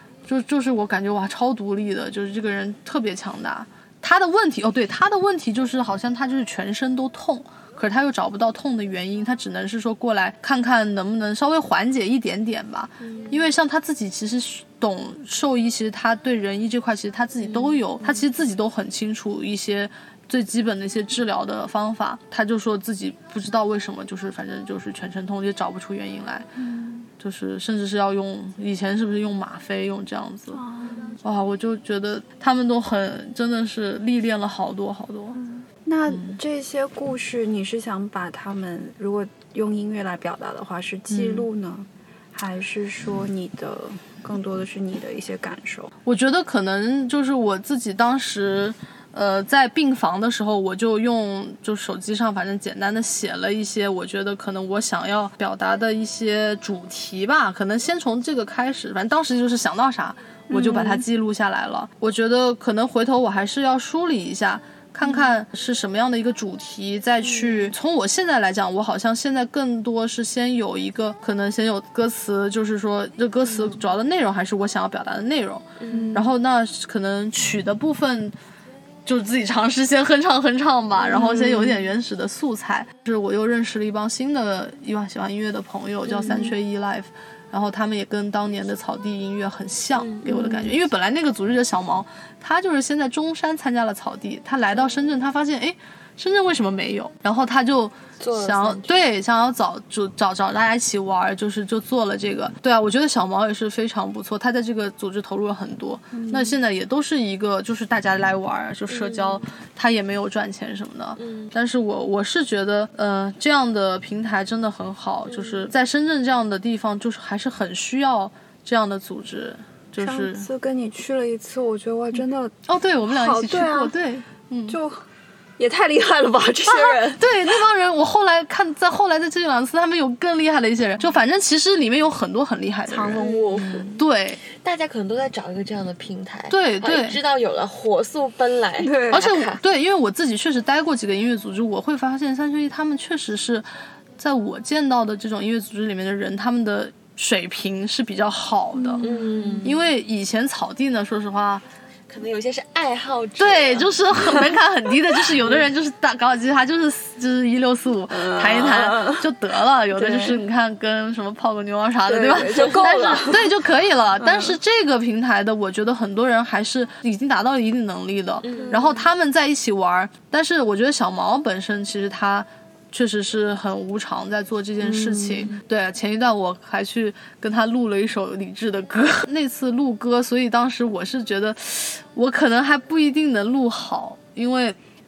就就是我感觉哇超独立的，就是这个人特别强大，他的问题哦对，他的问题就是好像他就是全身都痛。可是他又找不到痛的原因，他只能是说过来看看能不能稍微缓解一点点吧。因为像他自己其实懂兽医，其实他对人医这块其实他自己都有，他其实自己都很清楚一些最基本的一些治疗的方法。他就说自己不知道为什么，就是反正就是全身痛，也找不出原因来。就是甚至是要用以前是不是用吗啡用这样子？哇，我就觉得他们都很真的是历练了好多好多。那这些故事，你是想把他们如果用音乐来表达的话，是记录呢，还是说你的更多的是你的一些感受？我觉得可能就是我自己当时，呃，在病房的时候，我就用就手机上反正简单的写了一些，我觉得可能我想要表达的一些主题吧，可能先从这个开始，反正当时就是想到啥，我就把它记录下来了。我觉得可能回头我还是要梳理一下。看看是什么样的一个主题，再去从我现在来讲，我好像现在更多是先有一个，可能先有歌词，就是说这歌词主要的内容还是我想要表达的内容，嗯。然后那可能曲的部分，就自己尝试先哼唱哼唱吧，然后先有一点原始的素材。是我又认识了一帮新的一帮喜欢音乐的朋友，叫三缺一 Life。然后他们也跟当年的草地音乐很像，给我的感觉。因为本来那个组织者小毛，他就是先在中山参加了草地，他来到深圳，他发现哎，深圳为什么没有？然后他就想对想要找就找找大家一起玩儿，就是就做了这个。对啊，我觉得小毛也是非常不错，他在这个组织投入了很多。那现在也都是一个就是大家来玩儿，就社交，他也没有赚钱什么的。嗯但是我我是觉得，呃，这样的平台真的很好，就是在深圳这样的地方，就是还是很需要这样的组织。就是上次跟你去了一次，我觉得哇，真的哦，对，我们俩一起去好对啊过，对，嗯，就也太厉害了吧，这些人。对那帮人，我后来看，在后来在这两次，他们有更厉害的一些人，就反正其实里面有很多很厉害的人，藏龙卧虎，对大家可能都在找一个这样的平台，对对知道有了，火速奔来，对而且我对，因为我自己确实待过几个音乐组织，我会发现三缺一他们确实是在我见到的这种音乐组织里面的人，他们的水平是比较好的。嗯，因为以前草地呢，说实话，可能有些是爱好者，对，就是很门槛很低的，就是有的人就是打搞吉他，就是就是一六四五弹一弹就得了，有的就是你看跟什么泡个妞啊啥的，对吧？就够了 但是对就可以了。但是这个平台的，我觉得很多人还是已经达到了一定能力的，然后他们在一起玩儿。但是我觉得小毛本身其实他。确实是很无常在做这件事情。对，前一段我还去跟他录了一首李志的歌，那次录歌，所以当时我是觉得我可能还不一定能录好，因为。